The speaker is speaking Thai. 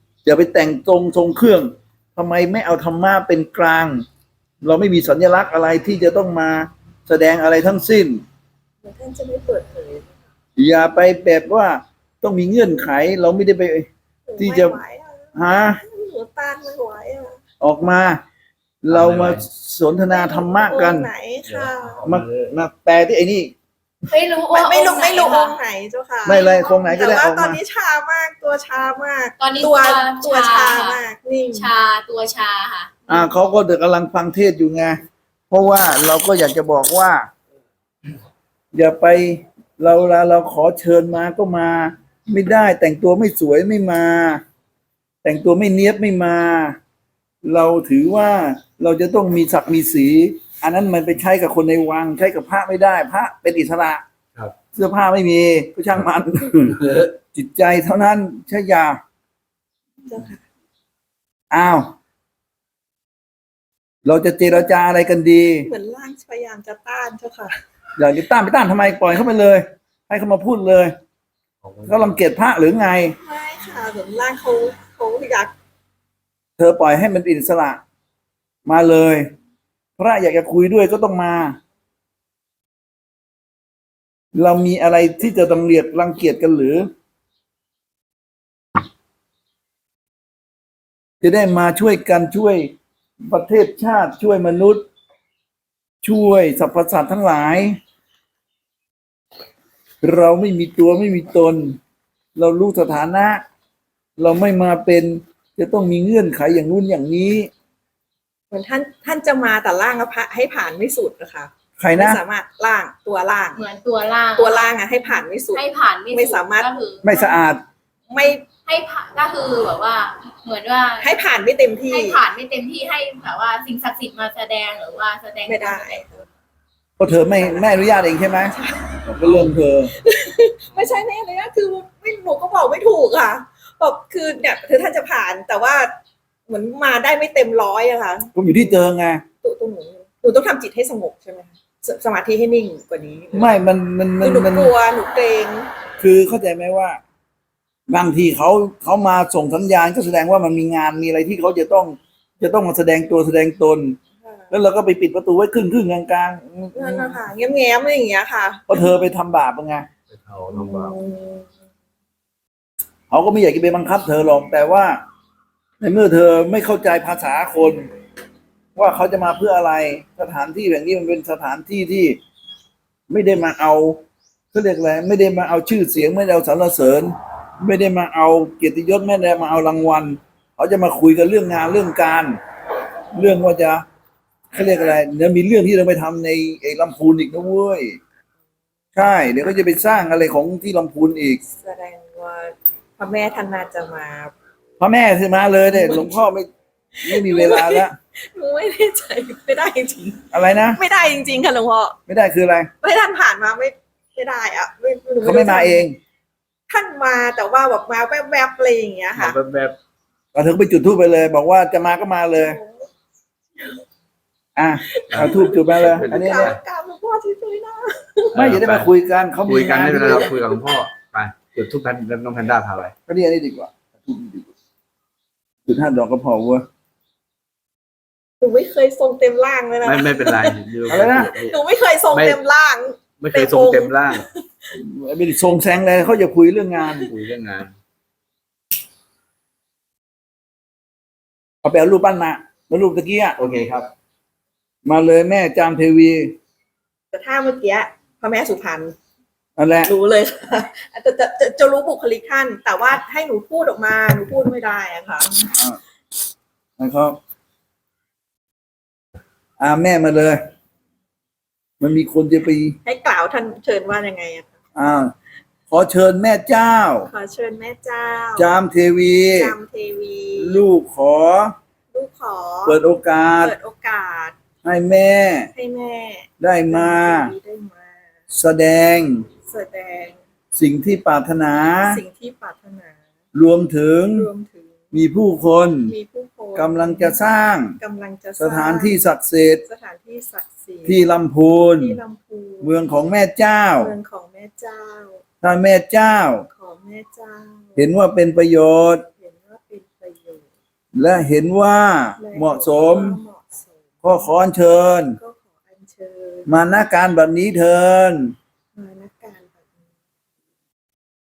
อย่าไปแต่งตรงทรงเครื่องทำไมไม่เอาธรรมะเป็นกลาง เราไม่มีสัญลักษณ์อะไรที่จะต้องมาแสดงอะไรทั้งสิ้นเหมือนท่านจะไม่เปิดเผยอย่าไปแบบว่าต้องมีเงื่อนไข เราไม่ได้ไปหนูที่จะไม่ไหวอฮะหนูต้านไม่ไหวอะออกมา เรามาสนทนาธรรมะกันองค์ไหนค่ะมามาแปลที่ไอ้นี่ ไม่รู้ไม่ว่าไม่รู้องค์หนไม่รู้อค่ะงค์ไหนเจ้าค่ะไม่เลยคงไหนก็แต่ได้ว่าออกตอนมานี้ชามากตัวชามาก ตอนนี้ตัวตัตัววชาชามากนิ่งชาตัวชาค่ะ อ่าเขาก็เด็กกำลังฟังเทศอยู่ไงเพราะว่าเราก็อยากจะบอกว่า อย่าไปเราเราเราขอเชิญมาก็มา ไม่ได้แต่งตัวไม่สวยไม่มา แต่งตัวไม่เนี้ยบไม่มา เราถือว่าเราจะต้องมีศักดิ์มีสี อันนั้นมันไปใช้กับคนในวังใช้กับพระไม่ได้ พระเป็นอิสระครับ เสื้อผ้าไม่มีก็ช่างมัน จิตใจเท่านั้นใช่ยาเจ้าค่ะอ้าว เราจะเจรจาอะไรกันดี เหมือนร่างพยายามจะต้านเจ้าค่ะอย่าไปต้านไปต้านทำไมปล่อยเข้าไปเลย ให้เขามาพูดเลยเขาลังเกียจพระหรือไงไม่ค่ะเหมือนร่างเขาเขาอยากเธอปล่อยให้มันอิสระ มาเลย พระอยากจะคุยด้วยก็ต้องมา เรามีอะไรที่จะต้องเรียกรังเกียจกันหรือ จะได้มาช่วยกันช่วยประเทศชาติช่วยมนุษย์ ช่วยสรรพสัตว์ทั้งหลาย เราไม่มีตัวไม่มีตน เรารู้สถานะ เราไม่มาเป็นจะต้องมีเงื่อนไขอย่างนู้นอย่างนี้ เหมือนท่านท่านจะมาแต่ร่างก็พะให้ผ่านไม่สุดนะคะใครไม่นะ สามารถร่างตัวร่าง เหมือนตัวล่างตัวร่างอะให้ผ่านไม่สุด ให้ผ่านไม่ไม่สุดสามารถ ก็คือไม่สะอาด ไม่ให้ผ่านก็คือแบบว่า เหมือนว่าให้ผ่านไม่เต็มที่ให้ผ่านไม่เต็มที่ให้แบบว่าสิ่งศักดิ์สิทธิ์มาแสดงหรือว่าแสดงไม่ได้ เพราะเธอไม่ไม่อนุญาตเองใช่ไหมก็เรื่องเธอ ไม่ใช่แน่เลยอะคือไม่หนูก็บอกไม่ถูกค่ะบอกคือเนี่ยคือท่านจะผ่านแต่ว่า เหมือนมาได้ไม่เต็มร้อยอะค่ะผมอยู่ที่เจอไงตัวตัวหนูหนูต้องทำจิตให้สงบใช่ไหมคะสสมาธิให้นิ่งกว่านี้ไม่มันมันมัคืนอหนูมันกลัวหนูเกรงคือเข้าใจไหมว่า บางทีเขาเขามาส่งสัญญาณก็แสดงว่ามันมีงานมีอะไรที่เขาจะต้อง จะต้องมาแสดงตัวแสดงตน แล้วเราก็ไปปิดประตูไว้ครึ่งครึ่งๆกลางนั่นนะคะแง้มแง้มๆอะไรอย่างเงี้ยค่ะๆเพราะเธอไปทำบาปไงไปเทาน้องบ่าวเขาก็ไม่อยากจะไปบังคับเธอหรอกแต่ว่า ในเมื่อเธอไม่เข้าใจภาษาคน ว่าเขาจะมาเพื่ออะไร สถานที่แบบนี้มันเป็นสถานที่ที่ไม่ได้มาเอาเขาเรียกอะไรไม่ได้มาเอาชื่อเสียงไม่ได้เอาสรรเสริญ ไม่ได้มาเอาเกียรติยศไม่ได้มาเอารางวัลเขาจะมาคุยกันเรื่องงานเรื่องการ เรื่องว่าจะเขาเรียกอะไรเดี๋ยวมีเรื่องที่เราไปทำในไอ้ลำพูนอีกนะเว้ยใช่เดี๋ยวก็จะไปสร้างอะไรของที่ลำพูนอีก แสดงว่าพระแม่ท่านน่าจะมา พระแม่คือมาเลยเนี่ยหลวงพ่อไม่ไม่มีเวลาแล้วหนูไม่แน่ใจไม่ได้จริงอะไรนะๆไม่ได้จริงๆค่ะหลวงพ่อไม่ได้คืออะไร ไม่ท่านผ่านมาไม่ไม่ได้อะไม่หนูเขาไม่มาเอง ท่านมาแต่ว่าแบบมาแวบๆอะไรอย่างเงี้ยค่ะแบบแบบเราถึงไปจุดทูบไปเลย บอกว่าจะมาก็มาเลย อะเอาทูบจุดไปเลยอันนี้กราเนี่ยบกราบหลวงพ่อช่วยๆนะไม่จะได้มาคุยกันเขามีคุยกันงานได้ที่แล้วคุยกับหลวงพ่อไปจุดทุกแพนน้องแพนด้าพาไปก็นี่อันนี้ดีกว่าทูบดีกว่า จุดห้าดอกก็พอเว้ยหนูไม่เคยทรงเต็มร่างเลยนะไม่ไม่เป็นไรเดี๋ยวอะไรนะ หนูไม่เคยทรงเต็มร่าง ไม่เคยทรงเต็มร่างไม่ได้ทรงแซงเลยเขาจะคุยเรื่องงานคุยเรื่องงานเอาไปเอารูปปั้นมาแล้วรูปตะกี้อะโอเคครับ มาเลยแม่จามเทวีแต่ถ้าเมื่อกี้พระแม่สุพรรณ นั่นแหละ รู้เลยค่ะจะจะจะจะรู้บุคลิกท่าน แต่ว่าให้หนูพูดออกมา หนูพูดไม่ได้อะค่ะ นะครับอ่าแม่มาเลย มันมีคนจะไปให้กล่าวท่านเชิญว่ายังไงอะคะอ่าขอเชิญแม่เจ้า ขอเชิญแม่เจ้าจามเทวี จามเทวี ลูกขอ ลูกขอ เปิดโอกาส เปิดโอกาส ให้แม่ ให้แม่ ได้มา ได้มา แสดง แสดง สิ่งที่ปรารถนา สิ่งที่ปรารถนา รวมถึงรวมถึงมีผู้คนมีผู้คนกำลังจะสร้างกำลังจะสถานที่ศักดิ์สิทธิ์สถานที่ศักดิ์สิทธิ์ที่ลำพูนที่ลำพูนเมืองของแม่เจ้า เมืองของแม่เจ้าถ้าแม่เจ้า ของแม่เจ้า เห็นว่าเป็นประโยชน์ เห็นว่าเป็นประโยชน์ และเห็นว่าและเหมาะสมว่าเหมาะสมก็ขออัญเชิญ ก็ขออัญเชิญ มาหน้าการแบบนี้เทิน มานักการแบบนี้